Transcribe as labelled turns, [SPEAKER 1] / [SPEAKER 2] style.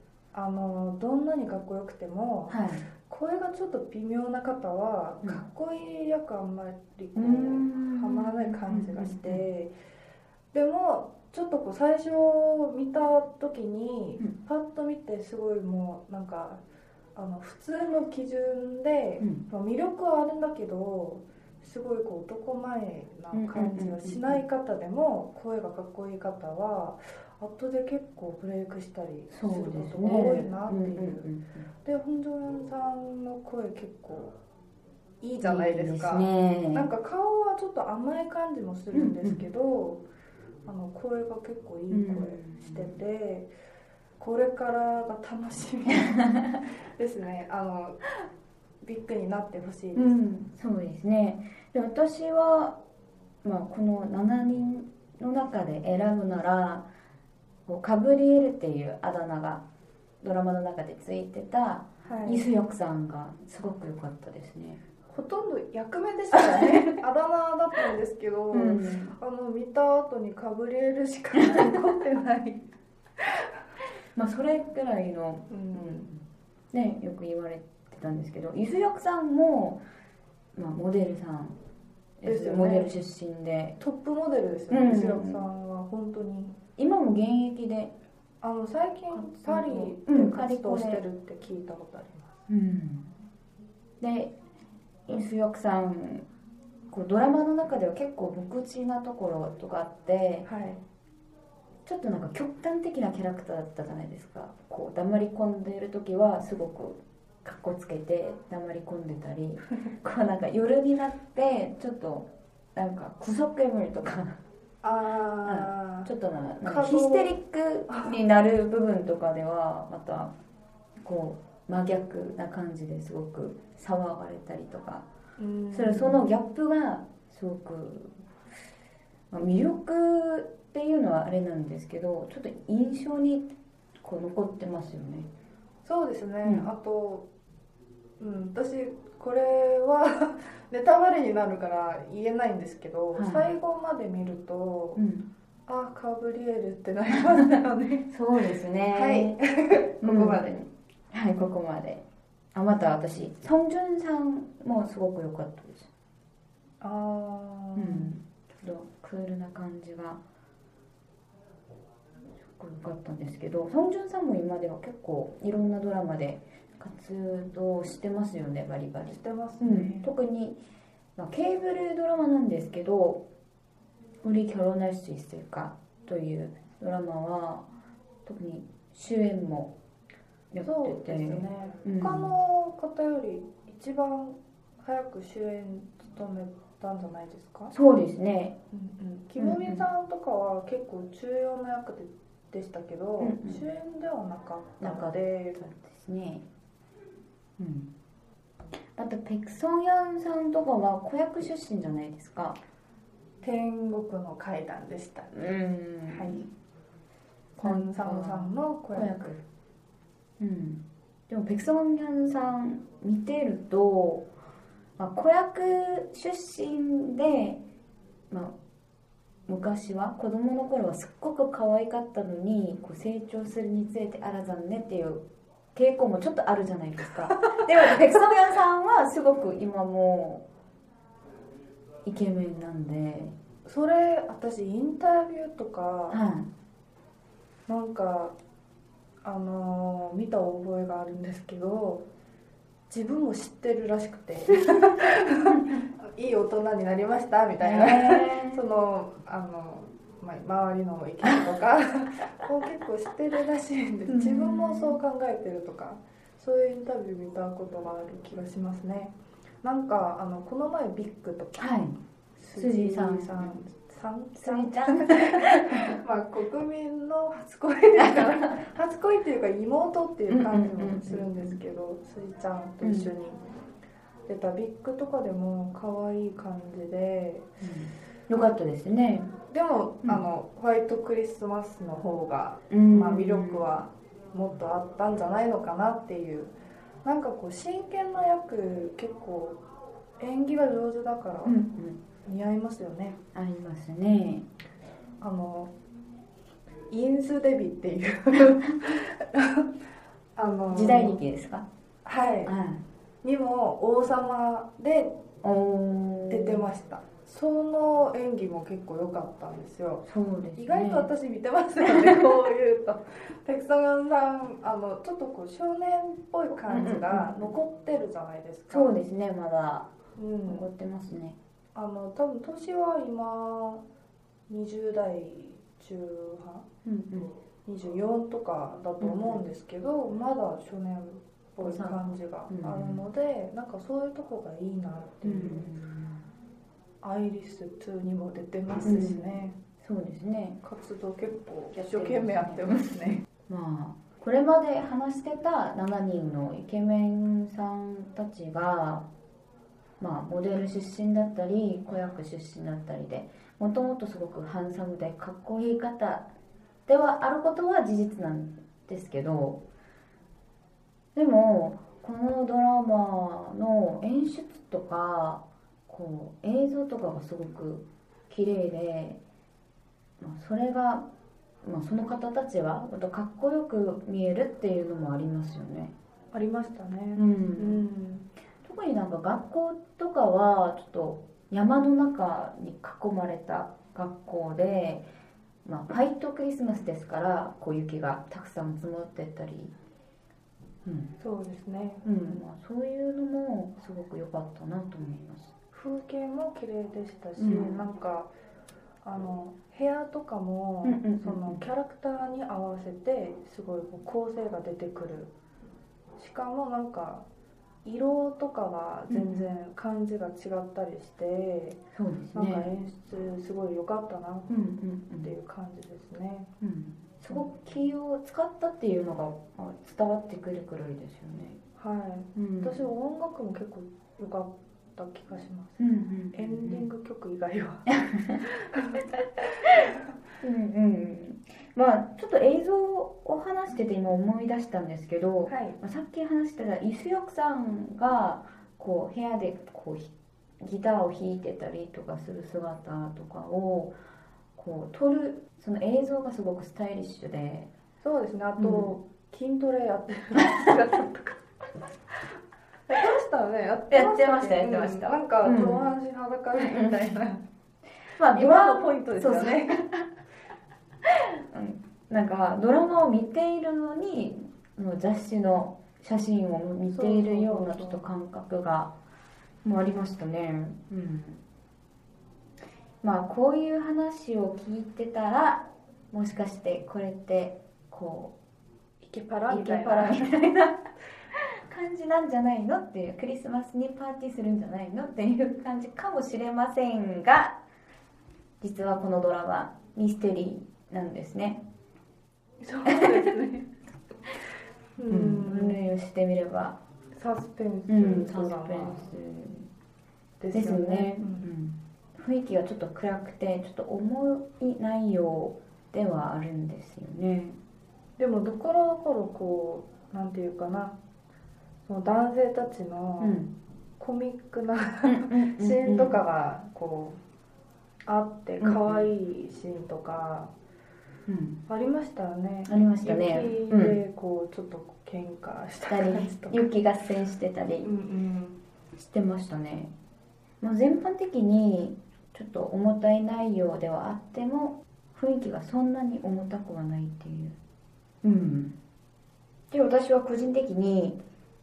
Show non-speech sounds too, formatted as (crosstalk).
[SPEAKER 1] あのどんなにかっこよくても
[SPEAKER 2] はい
[SPEAKER 1] 声がちょっと微妙な方は
[SPEAKER 2] うん
[SPEAKER 1] かっこいい役あんまり
[SPEAKER 2] う
[SPEAKER 1] こう、
[SPEAKER 2] ん
[SPEAKER 1] はまらない感じがしてでもちょっとこう最初見た時に
[SPEAKER 2] うん
[SPEAKER 1] パッと見てすごいもうなんかあの普通の基準で
[SPEAKER 2] うん
[SPEAKER 1] まあ魅力はあるんだけどすごいこう男前な感じがしない方でも声がかっこいい方は後で結構ブレイクしたりす
[SPEAKER 2] そ
[SPEAKER 1] る
[SPEAKER 2] う
[SPEAKER 1] こ
[SPEAKER 2] です
[SPEAKER 1] と
[SPEAKER 2] ね
[SPEAKER 1] が多いなっていう。
[SPEAKER 2] んんん
[SPEAKER 1] で本庄さんの声結構いいじゃないですか。
[SPEAKER 2] いいですね
[SPEAKER 1] なんか顔はちょっと甘い感じもするんですけど、あの声が結構いい声してて、これからが楽しみです (laughs) ねあのビッグになってほしいです、
[SPEAKER 2] うん、そうですね。で私は、まあ、この7人の中で選ぶなら、こうカブリエルっていうあだ名がドラマの中でついてた
[SPEAKER 1] はい
[SPEAKER 2] イスヨクさんがすごく良かったですね。
[SPEAKER 1] ほとんど役目でしたよ (laughs) ねあだ名だったんですけど、
[SPEAKER 2] うん
[SPEAKER 1] あの見た後にかぶれるしか残ってない、
[SPEAKER 2] まあ、それぐらいの、
[SPEAKER 1] (laughs) う
[SPEAKER 2] うんん、ね、よく言われてたんですけど、イスヨクさんも、まあ、モデルさんです
[SPEAKER 1] ですよね
[SPEAKER 2] モデル出身で、
[SPEAKER 1] トップモデルですよね、
[SPEAKER 2] うん
[SPEAKER 1] イスラムさんは本当に
[SPEAKER 2] 今も現役で、
[SPEAKER 1] あの最近パリ
[SPEAKER 2] うん
[SPEAKER 1] で活動してるって聞いたことあります、
[SPEAKER 2] うんでイスヨクさんこうドラマの中では結構無口なところとかあって
[SPEAKER 1] はい
[SPEAKER 2] ちょっとなんか極端的なキャラクターだったじゃないですかこう黙り込んでいる時はすごくかっこつけて黙り込んでたりこうなんか夜になってちょっとなんかクソ煙とか
[SPEAKER 1] ああ、
[SPEAKER 2] ちょっとななん
[SPEAKER 1] 過
[SPEAKER 2] か
[SPEAKER 1] 労
[SPEAKER 2] ヒステリックになる部分とかではまたこう真逆な感じですごく騒がれたりとか
[SPEAKER 1] うん
[SPEAKER 2] それそのギャップがすごくまあ魅力っていうのはあれなんですけどちょっと印象にこう残ってますよね。
[SPEAKER 1] そうですね、
[SPEAKER 2] うん
[SPEAKER 1] あと、うん、私これは (laughs) ネタバレになるから言えないんですけど、
[SPEAKER 2] はい
[SPEAKER 1] 最後まで見ると
[SPEAKER 2] うん、
[SPEAKER 1] あーカブリエルってなります
[SPEAKER 2] (laughs)
[SPEAKER 1] よね
[SPEAKER 2] そうです (laughs) ね。
[SPEAKER 1] ここまで
[SPEAKER 2] うんはいここまで。あまた私ソンジュンさんもすごく良かったです。
[SPEAKER 1] ああ、
[SPEAKER 2] うん、ちょっとクールな感じがすごく良かったんですけどソンジュンさんも今では結構いろんなドラマで活動してますよねバリバリ
[SPEAKER 1] 知っ、てます
[SPEAKER 2] う
[SPEAKER 1] ね、
[SPEAKER 2] ん、特に、まあ、ケーブルドラマなんですけど「ウリ・キョロナシスか」というドラマは特に主演もやってて
[SPEAKER 1] そうですね、
[SPEAKER 2] うん
[SPEAKER 1] 他の方より一番早く主演務めたんじゃないですか、
[SPEAKER 2] そうですね
[SPEAKER 1] うんうん、キム・ミンさんとかは結構重要な役ででしたけど、
[SPEAKER 2] うんうん
[SPEAKER 1] 主演ではなかったので
[SPEAKER 2] そうですね。うん。あとペクソンヤンさんとかは子役出身じゃないですか。
[SPEAKER 1] 天国の階段でした、
[SPEAKER 2] うん
[SPEAKER 1] はい
[SPEAKER 2] コ
[SPEAKER 1] コ
[SPEAKER 2] ン
[SPEAKER 1] ン・サムさんの子
[SPEAKER 2] 子
[SPEAKER 1] 役
[SPEAKER 2] 役。うん。でもペクソンヤンさん見てると、まあ、子役出身で、まあ。昔は子供の頃はすっごく可愛かったのにこう成長するにつれてあら残念っていう傾向もちょっとあるじゃないです (laughs) かでもペクソンヤンさんはすごく今もうイケメンなんで、
[SPEAKER 1] それ私インタビューとか
[SPEAKER 2] は
[SPEAKER 1] なんかあのー見た覚えがあるんですけど自分も知ってるらしく
[SPEAKER 2] (laughs)
[SPEAKER 1] て (laughs) いい大人になりましたみたいな、
[SPEAKER 2] へー
[SPEAKER 1] そのあの、まあ、周りの意見と (laughs) かこう結構知ってるらしいんで
[SPEAKER 2] うん
[SPEAKER 1] 自分もそう考えてるとかそういうインタビュー見たことがある気がしますねなんかあのこの前ビッグとか、
[SPEAKER 2] はい。
[SPEAKER 1] 辻井さん
[SPEAKER 2] 辻井さ
[SPEAKER 1] さ
[SPEAKER 2] ん
[SPEAKER 1] ん
[SPEAKER 2] す
[SPEAKER 1] さん
[SPEAKER 2] みちゃん。は
[SPEAKER 1] まあ国民の初恋っていうか初恋っていうか妹っていう感じもするんですけどスイちゃんと一緒に出たビッグとかでも可愛い感じで
[SPEAKER 2] よかったですね。
[SPEAKER 1] でも、
[SPEAKER 2] うん
[SPEAKER 1] あのホワイトクリスマスの方が、
[SPEAKER 2] うん
[SPEAKER 1] まあ、魅力。はもっとあったんじゃないのかなっていうなんかこう真剣な役結構演技が上手だから
[SPEAKER 2] うんうん。
[SPEAKER 1] 似合いますよね、
[SPEAKER 2] ありますね。
[SPEAKER 1] あのインズデビっていう (laughs) あの
[SPEAKER 2] 時代劇ですか。
[SPEAKER 1] はい
[SPEAKER 2] は
[SPEAKER 1] にも王様で
[SPEAKER 2] い。おー
[SPEAKER 1] 出てました、その演技も結構良かったんですよ
[SPEAKER 2] そうです、ね。
[SPEAKER 1] 意外と私見てますよね、こういうとペクソガンさんあのちょっとこう少年っぽい感じが残ってるじゃないですか
[SPEAKER 2] そうですね。まだ
[SPEAKER 1] うん
[SPEAKER 2] 残ってますね。
[SPEAKER 1] あの多分年は今20代中半
[SPEAKER 2] うん
[SPEAKER 1] 24とかだと思うんですけど、まだ少年っぽい感じがあるので、なんかそういうとこがいいなって
[SPEAKER 2] うん。う
[SPEAKER 1] いう、
[SPEAKER 2] ん。
[SPEAKER 1] アイリス2にも出てますしね、
[SPEAKER 2] そうですね。
[SPEAKER 1] 活動結構一生懸命やってますね
[SPEAKER 2] まあこれまで話してた7人のイケメンさんたちが、まあ、モデル出身だったり子役出身だったりでもともとすごくハンサムでかっこいい方ではあることは事実なんですけどでもこのドラマの演出とかこう映像とかがすごく綺麗で、まあ、それがまあ、その方たちはまたかっこよく見えるっていうのもありますよね。
[SPEAKER 1] ありましたね
[SPEAKER 2] ん
[SPEAKER 1] うん、
[SPEAKER 2] 特になんか学校とかはちょっと山の中に囲まれた学校で、まあ、ファイトクリスマスですからこう雪がたくさん積もってたり、うん
[SPEAKER 1] そうですね、
[SPEAKER 2] うんまあ、そういうのもすごく良かったなと思います。
[SPEAKER 1] 風景も綺麗でしたし、
[SPEAKER 2] うん
[SPEAKER 1] なんかあの部屋とかも、
[SPEAKER 2] うんうんうん
[SPEAKER 1] そのキャラクターに合わせてすごいこう構成が出てくるしかもなんか色とかが全然感じが違ったりして、
[SPEAKER 2] そうです
[SPEAKER 1] なんか
[SPEAKER 2] ね、
[SPEAKER 1] 演出すごい良かったなっ
[SPEAKER 2] うんうんうん
[SPEAKER 1] ていう感じですね、
[SPEAKER 2] うん、すごく気を使ったっていうのがまあ伝わってくるくらいですよね。
[SPEAKER 1] は
[SPEAKER 2] う
[SPEAKER 1] い
[SPEAKER 2] ん
[SPEAKER 1] 私は音楽も結構良かった気がします、
[SPEAKER 2] うんうんうん
[SPEAKER 1] エンディング曲以外は
[SPEAKER 2] うんうん、まあちょっと映像を話してて今思い出したんですけど、
[SPEAKER 1] はい
[SPEAKER 2] まあさっき話してたイスヨクさんがこう部屋でこうひギターを弾いてたりとかする姿とかをこう撮るその映像がすごくスタイリッシュで
[SPEAKER 1] そうですねあと、筋トレやってる姿と
[SPEAKER 2] (laughs)
[SPEAKER 1] かやってましたよねやっ
[SPEAKER 2] やってましたやってました
[SPEAKER 1] うんなんか
[SPEAKER 2] うん
[SPEAKER 1] 上半身裸みたいな、
[SPEAKER 2] まあド
[SPEAKER 1] 今
[SPEAKER 2] ラ
[SPEAKER 1] のポイントですよ
[SPEAKER 2] (laughs)
[SPEAKER 1] ね
[SPEAKER 2] なんかドラマを見ているのにあの雑誌の写真を見ているような
[SPEAKER 1] そ
[SPEAKER 2] ち
[SPEAKER 1] うそうそ
[SPEAKER 2] ょ
[SPEAKER 1] うそう
[SPEAKER 2] っと感覚がもありましたね、うん、まあこういう話を聞いてたらもしかしてこれってこ
[SPEAKER 1] イケパ
[SPEAKER 2] う
[SPEAKER 1] ラ
[SPEAKER 2] イ
[SPEAKER 1] み
[SPEAKER 2] ケ
[SPEAKER 1] たい
[SPEAKER 2] パラ
[SPEAKER 1] な
[SPEAKER 2] みたいな感じなんじゃないのっていうクリスマスにパーティーするんじゃないのっていう感じかもしれませんが実はこのドラマミステリーなんですね
[SPEAKER 1] そうですねう
[SPEAKER 2] 分
[SPEAKER 1] ん、
[SPEAKER 2] 類をしてみれば、
[SPEAKER 1] サスペンス、
[SPEAKER 2] サスペン
[SPEAKER 1] ス
[SPEAKER 2] スですよね、
[SPEAKER 1] うん
[SPEAKER 2] うん雰囲気がちょっと暗くてちょっと重い内容ではあるんですよね
[SPEAKER 1] でもどころどころこうなんていうかなその男性たちの
[SPEAKER 2] うん
[SPEAKER 1] コミックな、
[SPEAKER 2] うん
[SPEAKER 1] シーンとかがこうあって
[SPEAKER 2] うん
[SPEAKER 1] 可愛いシーンとか
[SPEAKER 2] うん
[SPEAKER 1] ありましたよね。
[SPEAKER 2] ありましたね
[SPEAKER 1] 雪でこうちょっと喧嘩した
[SPEAKER 2] (laughs)
[SPEAKER 1] 感じとか。
[SPEAKER 2] 二人雪合戦してたり
[SPEAKER 1] うんうん。
[SPEAKER 2] してましたね、まあ、全般的にちょっと重たい内容ではあっても雰囲気がそんなに重たくはないっていううんで私は個人的に、